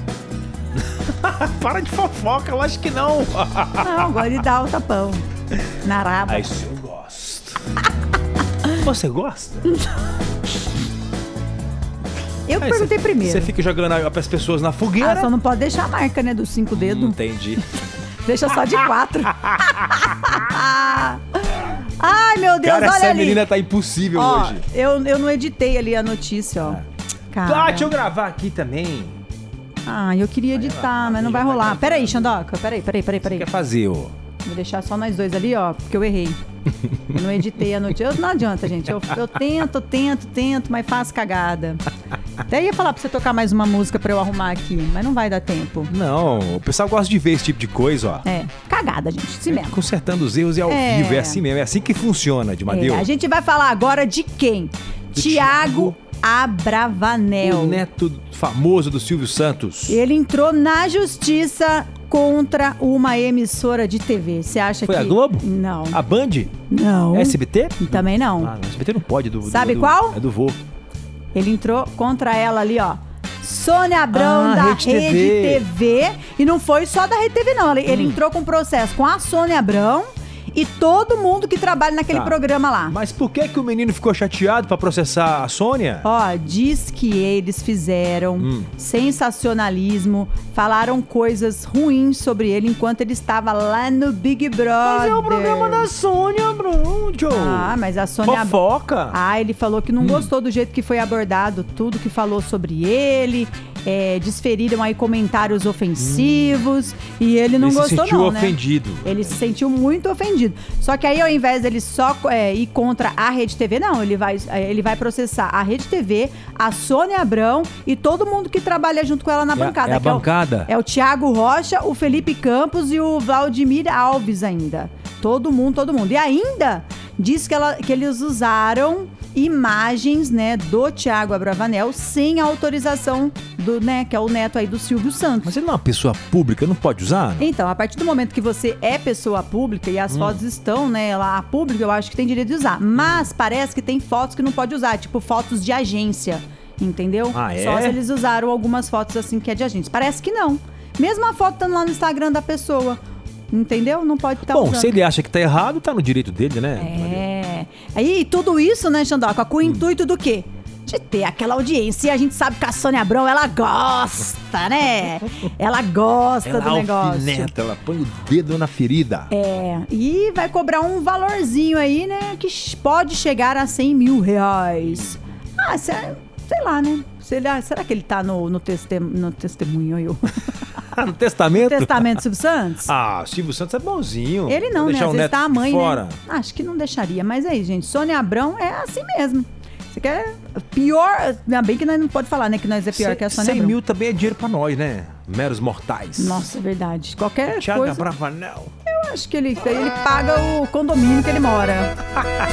Para de fofoca, eu acho que não. Não, gosto de dar o tapão. Na raba. Ah, isso eu gosto. Você gosta? Eu que Aí você- perguntei primeiro. Você fica jogando as pessoas na Ah, fogueira. Hum, só não pode deixar a marca, né? Dos cinco dedos. entendi. Deixa só de quatro. Ai, meu Deus, Cara, olha essa ali. menina tá impossível Ó, hoje. eu, eu não editei ali a notícia, ó. Cara. Ah, deixa eu gravar aqui também. Ah, eu queria tá editar, mas não vai rolar. Peraí, Xandoca, peraí, peraí, peraí, peraí. Quer fazer, ô? Vou deixar só nós dois ali, ó, porque eu errei. Eu não editei a notícia. Eu- Não adianta, gente. Eu, eu tento, tento, tento, mas faço cagada. Até ia falar pra você tocar mais uma música pra eu arrumar aqui, mas não vai dar tempo. Não, o pessoal gosta de ver esse tipo de coisa, ó. É, cagada, gente. Se mesmo. Consertando os erros e ao É. vivo, é assim mesmo, é assim que funciona, de Madeu. É, a gente vai falar agora de quem? Tiago Tiago Abravanel. O neto famoso do Silvio Santos. Ele entrou na justiça contra uma emissora de TV. Você acha Foi que. a Globo? Não. A Band? Não. SBT? Também não. Ah, não, SBT não pode. Do, do- Sabe do- qual? É do vô. Ele entrou contra ela ali, ó. Sônia Abrão Ah, da Rede Rede TV. TV. E não foi só da Rede TV, não. Ele, ele Hum. entrou com processo com a Sônia Abrão e todo mundo que trabalha naquele Tá. programa lá. Mas por que, que o menino ficou chateado pra processar a Sônia? Ó, diz que eles fizeram Hum. sensacionalismo, falaram coisas ruins sobre ele enquanto ele estava lá no Big Brother. é um Sônia, Bruno. Ah, mas a Sônia Abrão. Fofoca? Ah, ele falou que não Hum. gostou do jeito que foi abordado tudo que falou sobre ele. é, desferiram aí comentários ofensivos. E ele não Hum. Ele se gostou, sentiu não, né? ofendido. Ele se sentiu muito ofendido. Só que aí, ao invés dele só é, ir contra a Rede TV, não, ele vai, é, ele vai processar a Rede TV, a Sônia Abrão e todo mundo que trabalha junto com ela tá na É a- bancada. é a que o- bancada? É o, Thiago Rocha, o Felipe Campos e o Valdimir Alves ainda. Todo mundo, todo mundo. E ainda diz que, ela- que eles usaram imagens, né, do Thiago Abravanel sem a autorização do, né, que é o neto aí do Silvio Santos. Mas ele não é uma pessoa pública, não pode usar? não? Então, a partir do momento que você é pessoa pública e as Hum. fotos estão, né, lá pública, eu acho que tem direito de usar. Mas parece que tem fotos que não pode usar, tipo fotos de agência, entendeu? Ah, é? Só se eles usaram algumas fotos assim que é de agência. Parece que não. Mesmo a foto estando lá no Instagram da pessoa, entendeu? Não pode estar Bom, usando. se ele acha que tá errado, tá no direito dele, né? É. Aí tudo isso, né, Xandoca, Hum. com o intuito do quê? De ter aquela audiência. E a gente sabe que a Sônia Abrão, ela gosta, né? Ela gosta É, tá do negócio. alfineta, ela põe o dedo na ferida. É, e vai cobrar um valorzinho aí, né? Que ch- pode chegar a 100 mil reais. Ah, se- sei lá, né? Será, será que ele tá no, no, testem, no testemunho eu? Ah, no testamento? Testamento Silvio Santos? Ah, o Silvio Santos é bonzinho. Ele não, Vai né? deixar Às o vezes neto tá a mãe, fora. né? Acho que não deixaria. Mas é isso, gente. Sônia Abrão é assim mesmo. Você quer pior... Ainda bem que nós não pode falar, né? Que nós é pior que a Sônia 100 Abrão. mil também é dinheiro pra nós, né? Meros mortais. Nossa, é verdade. Qualquer Tiago coisa... Abravanel. Eu acho que ele, ele paga o condomínio que ele mora.